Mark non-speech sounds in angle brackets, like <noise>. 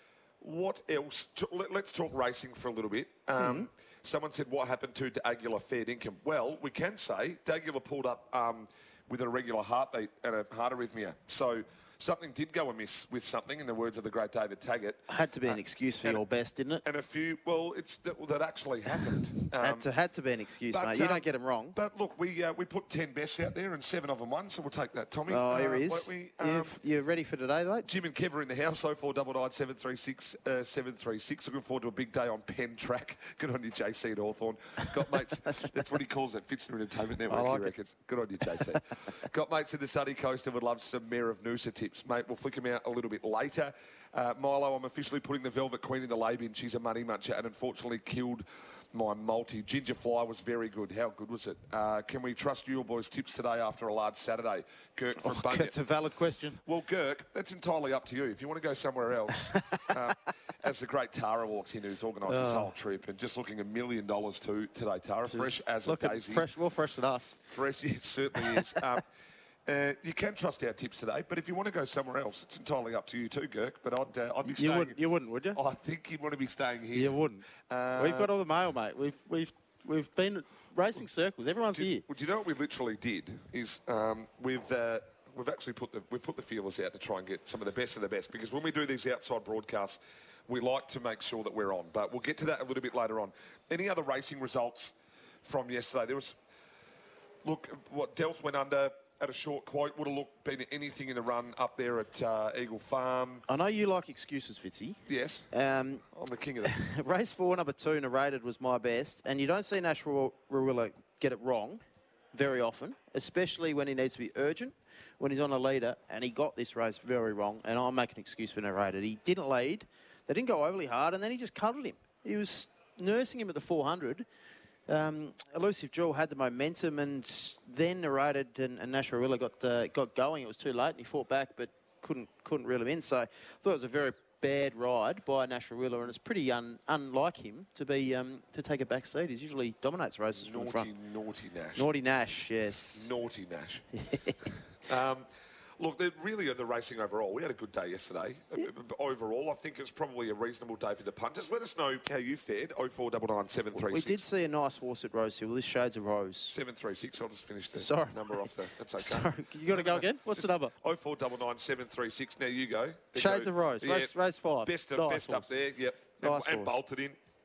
what else? T- let, us talk racing for a little bit. Um, Hmm. Someone said, what happened to D'Agula Fair Income? Well, we can say D'Agula pulled up um, with an irregular heartbeat and a heart arrhythmia. So something did go amiss with something, in the words of the great David Taggart. Had to be an excuse for your best, didn't it? Uh, And a few, well, it's that, well, that actually happened. Um, Had to, had to be an excuse, but, mate. You um, don't get them wrong. But look, we uh, we put ten best out there, and seven of them won. So we'll take that, Tommy. oh, Uh, here he is. won't we? you, Um, you're ready for today, <laughs> mate? Jim and Kev are in the house. 0499 736 uh, 736. Looking forward to a big day on Penn Track. <laughs> Good on you, JC and Hawthorne. Got mates. that's what he calls it. Fitzner Entertainment Network. I like he it. reckons. Good on you, JC. Got mates in the sunny coast and would love some Mayor of Noosa tips, mate. We'll flick them out a little bit later. Uh, Milo, I'm officially putting the Velvet Queen in the lay bin. She's a money muncher and unfortunately killed my multi. Ginger Fly was very good. How good was it? Uh, can we trust your boys' tips today after a large Saturday? Gert from Bunya. That's Oh, a valid question. Well, Girk, that's entirely up to you. If you want to go somewhere <laughs> else, uh, as the great Tara walks in, who's organised Oh. this whole trip and just looking a million dollars too today, Tara, fresh as Look, a at- daisy, fresh, more fresh than us. fresh <laughs> it certainly is. Um, uh, you can trust our tips today, but if you want to go somewhere else, it's entirely up to you too, Girk. But I'd, uh, I'd be staying. wouldn't- you wouldn't, would you? I think you'd want to be staying here. You wouldn't. Uh, we've got all the mail, mate. We've, we've, we've been racing circles. Everyone's Do here. you, well, do you know what we literally did is um, we've uh, we've actually put the we've put the feelers out to try and get some of the best of the best because when we do these outside broadcasts, we like to make sure that we're on. But we'll get to that a little bit later on. Any other racing results from yesterday? There was look what Delft went under. At a short quote, would have looked been anything in the run up there at uh, Eagle Farm. I know you like excuses, Fitzy. Yes, Um, <laughs> I'm the king of that. race four, number two, narrated was my best, and you don't see Nash Ruilla get it wrong very often, especially when he needs to be urgent, when he's on a leader, and he got this race very wrong. And I'll make an excuse for narrated. He didn't lead, they didn't go overly hard, and then he just cuddled him. He was nursing him at the 400. Um, Elusive Jewel had the momentum, and then narrated, and, and Nasharilla got uh, got going. It was too late, and he fought back, but couldn't couldn't reel him in. So I thought it was a very bad ride by Nasharilla, and it's pretty un, unlike him to be um, to take a back seat. He usually dominates races from the front. Naughty, naughty Nash. Naughty Nash, yes. Naughty Nash. <laughs> um, look, they're really the racing overall. We had a good day yesterday. Uh, Overall, I think it's probably a reasonable day for the punters. Let us know how you fared. Oh four double nine seven three we six did see a nice Warsaw Rose here. Well, this shade's a rose. seven three six. I'll just finish the Sorry. number off there. <laughs> That's okay. Sorry, you got to go again. What's the number? Oh four double nine seven three six. Now you go. There Shades go. of Rose, race- race five. Best, Nice best up horse. there. Yep. Nice and, and horse. bolted in.